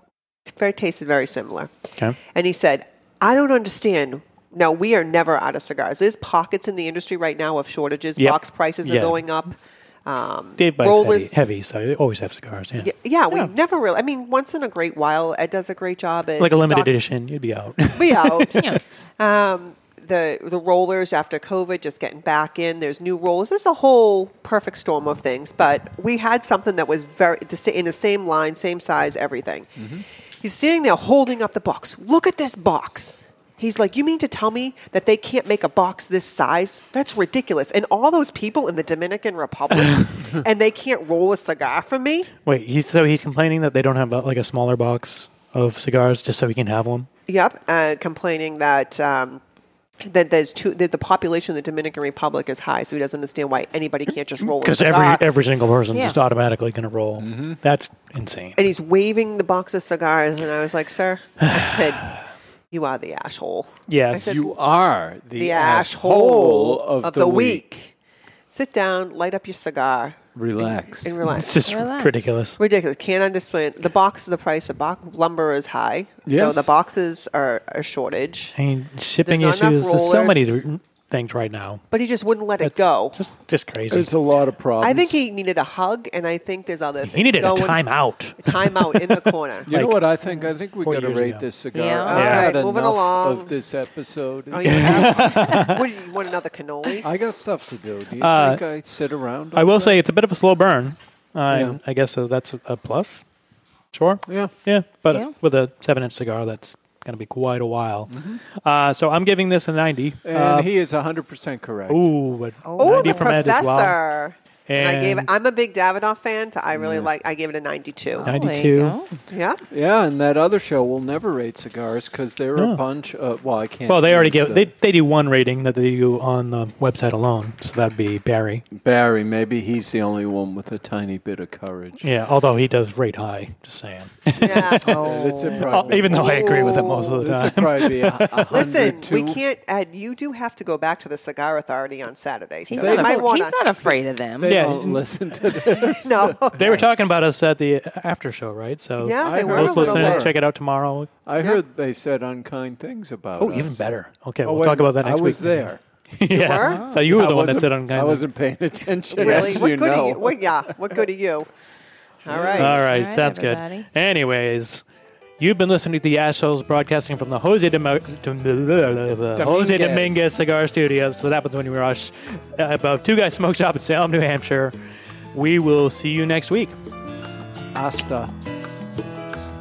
very tasted very similar. Okay. And he said, I don't understand. Now, we are never out of cigars. There's pockets in the industry right now of shortages. Yep. Box prices are Yeah. going up. Um, Dave buys rollers. heavy, heavy, so I always have cigars. Yeah. Yeah, yeah, we never really. I mean, once in a great while, Ed does a great job at Like a limited stock- edition, you'd be out. be out. um, the the rollers after COVID just getting back in. There's new rollers. There's a whole perfect storm of things. But we had something that was very the sa- in the same line, same size, everything. He's sitting there holding up the box. Look at this box. He's like, You mean to tell me that they can't make a box this size? That's ridiculous. And all those people in the Dominican Republic and they can't roll a cigar for me? Wait, he's so he's complaining that they don't have uh, like a smaller box of cigars just so he can have one. Yep, uh, complaining that um, that there's too that the population of the Dominican Republic is high, so he doesn't understand why anybody can't just roll. a Because cigar. every every single person's Yeah. just automatically going to roll. Mm-hmm. That's insane. and he's waving the box of cigars, and I was like, "Sir," I said, "You are the asshole." I Yes, said, are the, asshole of, the, week. Sit down, light up your cigar, Relax. and relax. It's just Relax. ridiculous. Ridiculous. Can't understand. The box, the price of box, lumber is high, so Yes. the boxes are a shortage. I mean, shipping There's not enough issues. There's so rollers. many th- things right now. But he just wouldn't let it That's go. Just just crazy. There's a lot of problems. I think he needed a hug, and I think there's other things. he needed a going- timeout. Timeout in the corner. You know what I think? I think we got to years rate ago. this cigar. Yeah. I've Yeah. had Alright, moving enough along. of this episode. Oh, you have- what, do you want another cannoli? I got stuff to do. Do you Uh, think I sit around? I will say it's a bit of a slow burn. Uh, Yeah. I guess so that's a, a plus. Sure. Yeah. Yeah. But Yeah. with a seven-inch cigar, that's going to be quite a while. Uh, so I'm giving this a 90. Mm-hmm. And Uh, he is 100% correct. Ooh, a Oh, 90 the from Ed as well. professor. And, I gave. it- And- I'm a big Davidoff fan. So I really like. I gave it a 92. 92. Yeah. Yeah, and that other show will never rate cigars because they're a bunch of. Well, I can't. Well, they already use give the- they, they do one rating that they do on the website alone, so that'd be Barry. Barry, maybe he's the only one with a tiny bit of courage. Yeah, although he does rate high. Just saying. Oh, This would probably be- Even though I agree with him most of the This time. would probably be a, a Listen, we 102. can't. Ed, you do have to go back to the Cigar Authority on Saturday. So He's, they not, might af- want he's not afraid of them. They Yeah. don't listen to this. no. They were talking about us at the after show, right? So Yeah, they I were a most little listeners bit. check it out tomorrow. I heard they said unkind things about Oh, us. even better. Okay, Oh, we'll wait talk a minute. about that next I was week. there. yeah. were? So you were I the one that wasn't- said unkind. I wasn't paying attention. Really? as What you good are know. you? What, yeah. What good are you? All right. All right, that's good. Anyways, you've been listening to the Assholes broadcasting from the Jose, Demo- Dominguez. Jose Dominguez Cigar Studio. That's what happens when you rush uh, above Two Guys Smoke Shop in Salem, New Hampshire. We will see you next week. Hasta.